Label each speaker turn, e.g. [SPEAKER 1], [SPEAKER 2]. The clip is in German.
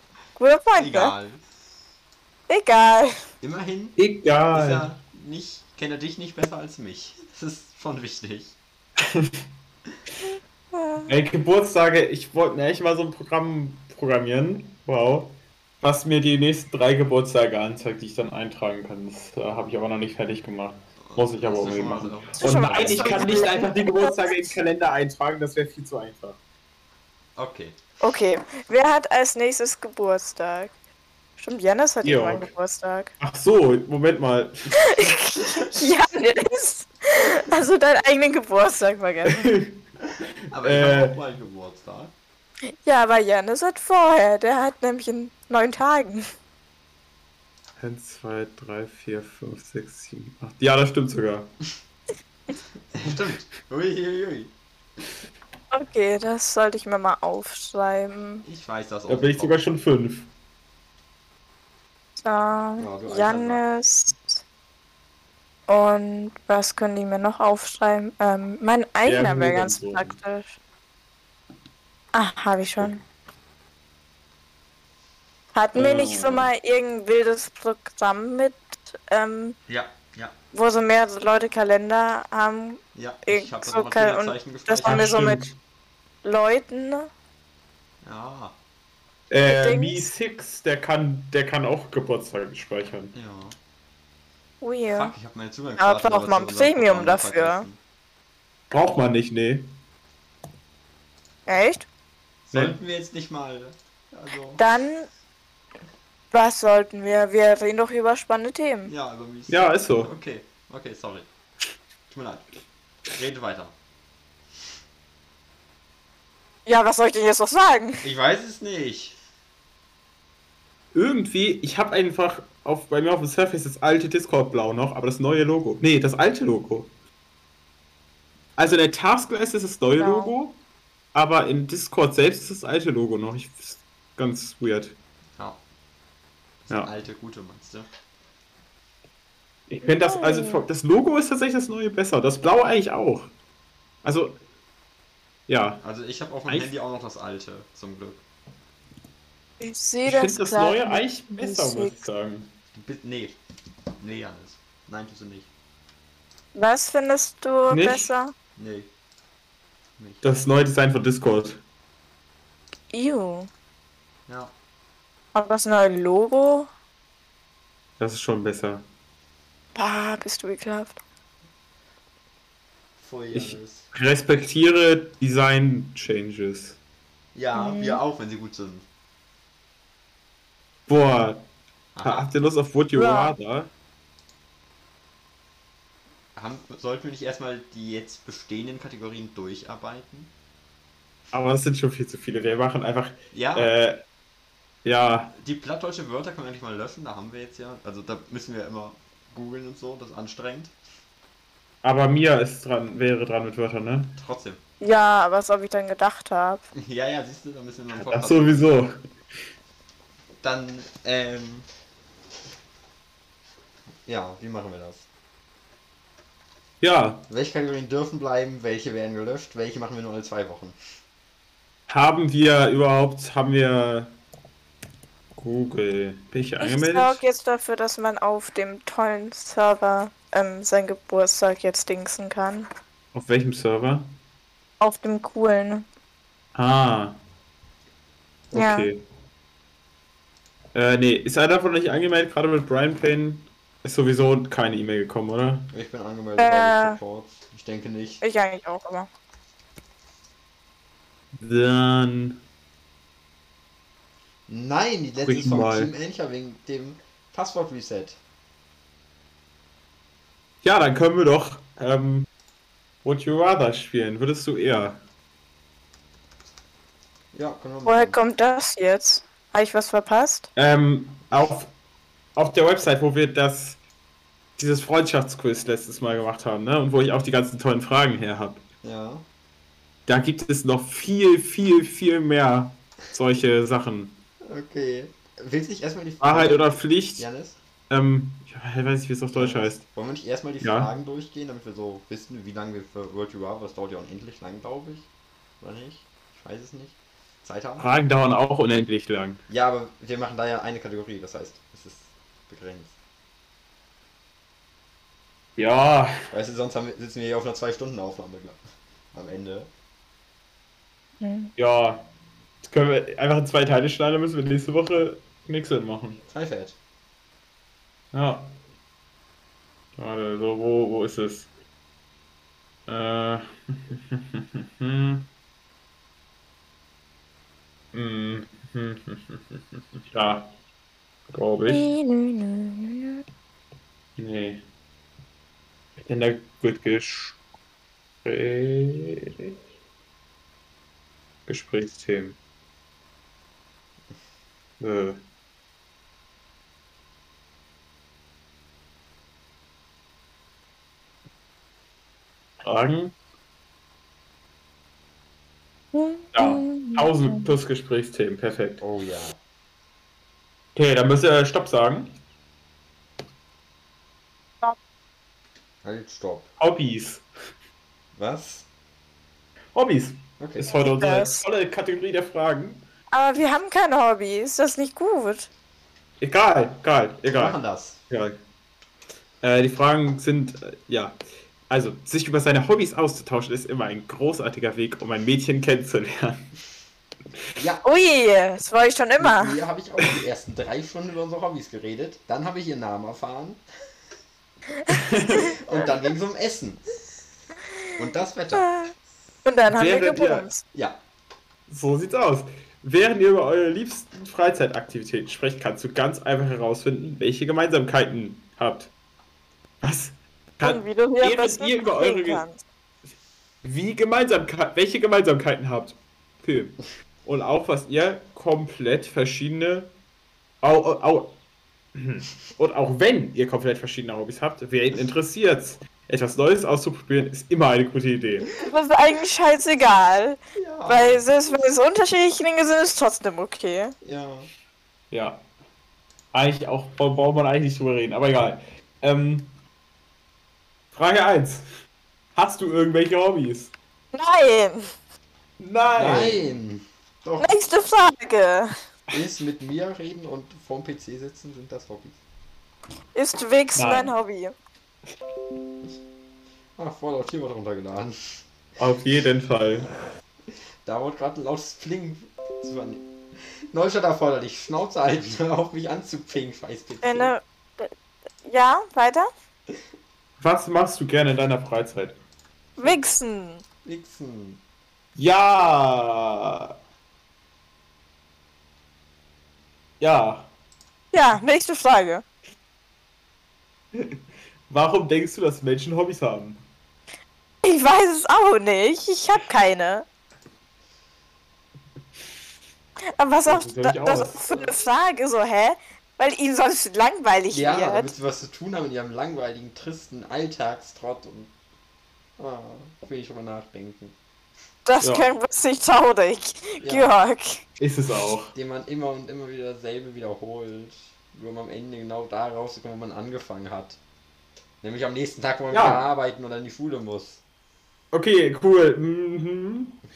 [SPEAKER 1] Guter Point, ne?
[SPEAKER 2] Egal.
[SPEAKER 1] Egal.
[SPEAKER 2] Immerhin ist
[SPEAKER 3] Egal.
[SPEAKER 2] er nicht, kennt er dich nicht besser als mich. Das ist schon wichtig.
[SPEAKER 3] Ey, Geburtstage, ich wollte mir echt mal so ein Programm programmieren. Wow. Was mir die nächsten drei Geburtstage anzeigt, die ich dann eintragen kann. Das äh, habe ich aber noch nicht fertig gemacht. Muss ich aber
[SPEAKER 2] Das ist
[SPEAKER 3] irgendwie
[SPEAKER 2] schon mal
[SPEAKER 3] machen.
[SPEAKER 2] so.
[SPEAKER 1] ist
[SPEAKER 3] Und
[SPEAKER 1] schon mal
[SPEAKER 3] nein, ich
[SPEAKER 1] anstrengend.
[SPEAKER 3] kann nicht einfach die Geburtstage in den Kalender eintragen, das wäre viel zu einfach.
[SPEAKER 2] Okay.
[SPEAKER 1] Okay, wer hat als nächstes Geburtstag? Stimmt, Janis hat
[SPEAKER 3] Georg.
[SPEAKER 1] irgendwann Geburtstag.
[SPEAKER 3] Ach so, Moment mal.
[SPEAKER 1] Janis! Also deinen eigenen Geburtstag vergessen.
[SPEAKER 2] Aber ich hab
[SPEAKER 3] Äh.
[SPEAKER 2] auch bald Geburtstag.
[SPEAKER 1] Ja, aber Janis hat vorher. Der hat nämlich in neun Tagen.
[SPEAKER 3] 1, 2, 3, 4, 5, 6, 7, 8. Ja, das stimmt sogar.
[SPEAKER 2] Stimmt. Uiuiui.
[SPEAKER 1] Okay, das sollte ich mir mal aufschreiben.
[SPEAKER 2] Ich weiß das auch.
[SPEAKER 3] Da bin ich
[SPEAKER 2] noch.
[SPEAKER 3] sogar schon 5.
[SPEAKER 1] Da,
[SPEAKER 2] du
[SPEAKER 1] Jannis. Und was können die mir noch aufschreiben? Ähm, mein eigener wäre
[SPEAKER 3] Mehrere
[SPEAKER 1] ganz
[SPEAKER 3] Sorten.
[SPEAKER 1] praktisch. Ach, habe ich schon. Hatten wir nicht schon
[SPEAKER 3] Ähm.
[SPEAKER 1] mal irgendein wildes Programm mit, ähm,
[SPEAKER 2] Ja, ja,
[SPEAKER 1] wo so mehrere Leute Kalender haben?
[SPEAKER 2] ja.
[SPEAKER 1] Ich
[SPEAKER 2] Ich hab das
[SPEAKER 1] Äh, so
[SPEAKER 2] noch
[SPEAKER 1] kann-
[SPEAKER 2] als
[SPEAKER 1] und
[SPEAKER 2] Zeichen
[SPEAKER 1] das
[SPEAKER 2] gespeichert.
[SPEAKER 1] war mir
[SPEAKER 3] Ach,
[SPEAKER 1] so
[SPEAKER 3] stimmt.
[SPEAKER 1] mit Leuten. ne?
[SPEAKER 2] Ja,
[SPEAKER 3] Äh,
[SPEAKER 1] Dings.
[SPEAKER 3] Mi6, der kann, der kann auch Geburtstage speichern.
[SPEAKER 2] ja.
[SPEAKER 1] Weird.
[SPEAKER 2] Fuck, ich hab meine
[SPEAKER 1] Aber
[SPEAKER 2] Zugangsdaten.
[SPEAKER 1] braucht man
[SPEAKER 2] zu unserem
[SPEAKER 1] Premium
[SPEAKER 2] Programm
[SPEAKER 1] dafür.
[SPEAKER 2] vergessen.
[SPEAKER 3] Braucht man nicht, nee.
[SPEAKER 1] Echt?
[SPEAKER 2] Sollten wir jetzt nicht mal. Also.
[SPEAKER 1] Dann, was sollten wir? Wir reden doch über spannende Themen.
[SPEAKER 2] Ja, über mich.
[SPEAKER 3] Ja, ist so.
[SPEAKER 2] Okay, okay, sorry. Tut mir leid. Rede weiter.
[SPEAKER 1] Ja, was soll ich denn jetzt noch sagen?
[SPEAKER 2] Ich weiß es nicht.
[SPEAKER 3] Irgendwie, ich habe einfach auf, bei mir auf dem Surface das alte Discord blau noch, aber das neue Logo. Nee, das alte Logo. Also in der Taskleiste ist das neue
[SPEAKER 1] Blau.
[SPEAKER 3] Logo, aber in Discord selbst ist das alte Logo noch. Ich, ist ganz weird.
[SPEAKER 2] Ja. Das
[SPEAKER 3] Ja.
[SPEAKER 2] alte Gute, meinst du?
[SPEAKER 3] Ich finde das, also das Logo ist tatsächlich das neue besser. Das blaue eigentlich auch. Also Ja.
[SPEAKER 2] Also ich habe auf dem
[SPEAKER 3] Eich-
[SPEAKER 2] Handy auch noch das alte, zum Glück.
[SPEAKER 1] Ich sehe
[SPEAKER 3] Ich
[SPEAKER 1] das,
[SPEAKER 3] finde das
[SPEAKER 1] klar.
[SPEAKER 3] neue eigentlich besser, muss ich
[SPEAKER 1] Musik.
[SPEAKER 3] sagen.
[SPEAKER 2] Du bist. Nee. Nee, Janis. Nein, tust du nicht.
[SPEAKER 1] Was findest du
[SPEAKER 3] Nicht?
[SPEAKER 1] besser?
[SPEAKER 2] Nee. Nicht.
[SPEAKER 3] Das neue Design von Discord.
[SPEAKER 1] Ew.
[SPEAKER 2] Ja.
[SPEAKER 1] Aber das neue Logo?
[SPEAKER 3] Das ist schon besser.
[SPEAKER 1] Bah, bist du ekelhaft.
[SPEAKER 2] Voll
[SPEAKER 3] Ich-
[SPEAKER 2] Janis.
[SPEAKER 3] Ich respektiere Design Changes.
[SPEAKER 2] Ja,
[SPEAKER 1] Mhm.
[SPEAKER 2] wir auch, wenn sie gut sind.
[SPEAKER 3] Boah,
[SPEAKER 2] Aha.
[SPEAKER 3] habt ihr Lust auf Would You
[SPEAKER 1] Ja.
[SPEAKER 3] Rather?
[SPEAKER 2] Haben, sollten wir nicht erstmal die jetzt bestehenden Kategorien durcharbeiten?
[SPEAKER 3] Aber es sind schon viel zu viele. Wir machen einfach.
[SPEAKER 2] Ja,
[SPEAKER 3] Äh, ja,
[SPEAKER 2] die plattdeutsche Wörter können wir endlich mal löschen, da haben wir jetzt ja. Also da müssen wir immer googeln und so, das ist anstrengend.
[SPEAKER 3] aber Mia ist dran, wäre dran mit Wörtern, ne?
[SPEAKER 2] Trotzdem.
[SPEAKER 1] Ja, aber was ob ich dann gedacht habe.
[SPEAKER 2] Ja, ja, siehst du, da müssen wir noch
[SPEAKER 3] Das sowieso.
[SPEAKER 2] Dann, ähm. Ja, wie machen wir das?
[SPEAKER 3] Ja,
[SPEAKER 2] Welche Kategorien dürfen bleiben, welche werden gelöscht, welche machen wir nur alle zwei Wochen?
[SPEAKER 3] haben wir überhaupt, haben wir Google? Bin ich hier
[SPEAKER 1] Ich
[SPEAKER 3] angemeldet?
[SPEAKER 1] sorge jetzt dafür, dass man auf dem tollen Server ähm, seinen Geburtstag jetzt dingsen kann.
[SPEAKER 3] Auf welchem Server?
[SPEAKER 1] Auf dem coolen.
[SPEAKER 3] Ah.
[SPEAKER 1] Ja.
[SPEAKER 3] Okay. Äh, nee, ist einer von euch angemeldet, gerade mit Brian Payne? Ist sowieso keine E-Mail gekommen, oder?
[SPEAKER 2] Ich bin angemeldet,
[SPEAKER 1] Äh.
[SPEAKER 2] äh, ich, sofort. ich denke nicht.
[SPEAKER 1] Ich eigentlich auch immer.
[SPEAKER 3] Dann.
[SPEAKER 2] Nein, die letzte
[SPEAKER 3] Guck ich
[SPEAKER 2] ist vom
[SPEAKER 3] mal.
[SPEAKER 2] Team Encher wegen dem Passwort-Reset.
[SPEAKER 3] Ja, dann können wir doch ähm, Would You Rather spielen. Würdest du eher?
[SPEAKER 2] Ja, können wir
[SPEAKER 1] Woher
[SPEAKER 2] machen.
[SPEAKER 1] kommt das jetzt? Habe ich was verpasst?
[SPEAKER 3] Ähm, auf, auf der Website, wo wir das dieses Freundschaftsquiz letztes Mal gemacht haben, ne? Und wo ich auch die ganzen tollen Fragen her habe.
[SPEAKER 2] Ja.
[SPEAKER 3] Da gibt es noch viel, viel, viel mehr solche Sachen.
[SPEAKER 2] Okay. Willst du nicht erstmal die Fragen.
[SPEAKER 3] Wahrheit oder Pflicht?
[SPEAKER 2] Janis?
[SPEAKER 3] Ähm, ich weiß nicht, wie es auf Deutsch heißt.
[SPEAKER 2] Wollen wir nicht erstmal die
[SPEAKER 3] Ja.
[SPEAKER 2] Fragen durchgehen, damit wir so wissen, wie lange wir für World You Are, das dauert ja unendlich lang, glaube ich. Oder nicht? Ich weiß es nicht. Zeit haben?
[SPEAKER 3] Fragen dauern auch unendlich lang.
[SPEAKER 2] Ja, aber wir machen da ja eine Kategorie, das heißt, es ist begrenzt.
[SPEAKER 3] Ja,
[SPEAKER 2] Weißt du, sonst haben wir, sitzen wir hier auf einer 2-Stunden-Aufnahme glaub- am Ende.
[SPEAKER 1] Hm.
[SPEAKER 3] ja. Jetzt können wir einfach in zwei Teile schneiden, dann müssen wir nächste Woche nichts machen.
[SPEAKER 2] Freifeld.
[SPEAKER 3] Ja. Warte, so, wo, wo ist es? Äh. Hm. ja. Glaube ich. Nee. Denn da wird Gespräch. Gesprächsthemen. Äh. Fragen? Ja. 1000 plus Gesprächsthemen, perfekt.
[SPEAKER 2] Oh ja.
[SPEAKER 3] Okay, dann müsst ihr Stopp sagen.
[SPEAKER 2] Halt, stopp.
[SPEAKER 3] Hobbys.
[SPEAKER 2] Was?
[SPEAKER 3] Hobbys
[SPEAKER 2] Okay.
[SPEAKER 3] ist heute unsere
[SPEAKER 1] Das-
[SPEAKER 3] tolle Kategorie der Fragen.
[SPEAKER 1] Aber wir haben kein Hobby. Ist das nicht gut?
[SPEAKER 3] Egal, egal,
[SPEAKER 2] Wir
[SPEAKER 3] egal.
[SPEAKER 2] machen das.
[SPEAKER 3] Ja. Äh, die Fragen sind, äh, ja. Also, sich über seine Hobbys auszutauschen, ist immer ein großartiger Weg, um ein Mädchen kennenzulernen.
[SPEAKER 2] Ja.
[SPEAKER 1] Ui, das wollte ich schon immer.
[SPEAKER 2] Mit ihr habe ich auch die ersten drei Stunden über unsere Hobbys geredet. Dann habe ich ihren Namen erfahren. Und dann ging es um Essen. Und das Wetter.
[SPEAKER 1] Und dann haben wir
[SPEAKER 3] Wäre dir-
[SPEAKER 1] gebumst.
[SPEAKER 2] Ja.
[SPEAKER 3] So sieht's aus. Während ihr über eure liebsten Freizeitaktivitäten sprecht, kannst du ganz einfach herausfinden, welche Gemeinsamkeiten habt. Was?
[SPEAKER 1] Und
[SPEAKER 3] Kann,
[SPEAKER 1] wie du
[SPEAKER 3] während
[SPEAKER 1] hier was
[SPEAKER 3] ihr über eure
[SPEAKER 1] mitbringen
[SPEAKER 3] Ge-
[SPEAKER 1] kannst.
[SPEAKER 3] wie Gemeinsamkeit, welche Gemeinsamkeiten habt. Film. Und auch, was ihr komplett verschiedene. Au, au, au. Hm. Und auch wenn ihr komplett verschiedene Hobbys habt, wer ihn interessiert, etwas Neues auszuprobieren, ist immer eine gute Idee.
[SPEAKER 1] Das ist eigentlich scheißegal.
[SPEAKER 2] Ja.
[SPEAKER 1] Weil selbst wenn es unterschiedliche Dinge sind, ist es trotzdem okay.
[SPEAKER 2] ja.
[SPEAKER 3] Ja. Eigentlich auch, bra- braucht man eigentlich nicht drüber reden, aber egal. Ähm, Frage 1. Hast du irgendwelche Hobbys?
[SPEAKER 1] Nein!
[SPEAKER 3] Nein!
[SPEAKER 2] Nein! Doch,
[SPEAKER 1] Nächste Frage.
[SPEAKER 2] ist mit mir reden und vorm PC sitzen sind das Hobbys.
[SPEAKER 1] Ist Wichs
[SPEAKER 3] Nein.
[SPEAKER 1] mein Hobby?
[SPEAKER 2] Ah, Fallout 4 wird runtergeladen.
[SPEAKER 3] Auf jeden Fall.
[SPEAKER 2] Da wurde gerade ein lautes Pling. zu an- Neustadt erforderlich. Schnauze halten, hör auf mich anzupingen, scheiß PC.
[SPEAKER 1] Eine... Ja, weiter?
[SPEAKER 3] Was machst du gerne in deiner Freizeit?
[SPEAKER 1] Wichsen.
[SPEAKER 2] Wichsen.
[SPEAKER 3] Ja! Ja.
[SPEAKER 1] Ja, nächste Frage.
[SPEAKER 3] Warum denkst du, dass Menschen Hobbys haben?
[SPEAKER 1] Ich weiß es auch nicht. Ich habe keine. Aber was auch
[SPEAKER 3] Das sieht ja
[SPEAKER 1] da,
[SPEAKER 3] nicht
[SPEAKER 1] das
[SPEAKER 3] aus.
[SPEAKER 1] auch für eine Frage, so, hä? Weil ihm sonst langweilig
[SPEAKER 2] Ja, damit
[SPEAKER 1] wird.
[SPEAKER 2] sie was zu tun haben in ihrem langweiligen, tristen Alltagstrott und. Ah, will ich drüber nachdenken.
[SPEAKER 1] Das
[SPEAKER 3] Ja.
[SPEAKER 1] klingt richtig traurig,
[SPEAKER 2] Ja.
[SPEAKER 1] Georg.
[SPEAKER 3] Ist es auch.
[SPEAKER 2] Den man immer und immer wieder dasselbe wiederholt. Nur um am Ende genau da rauszukommen, wo man angefangen hat. Nämlich am nächsten Tag, wo man
[SPEAKER 3] Ja.
[SPEAKER 2] wieder arbeiten oder in die Schule muss.
[SPEAKER 3] Okay, cool. Mhm.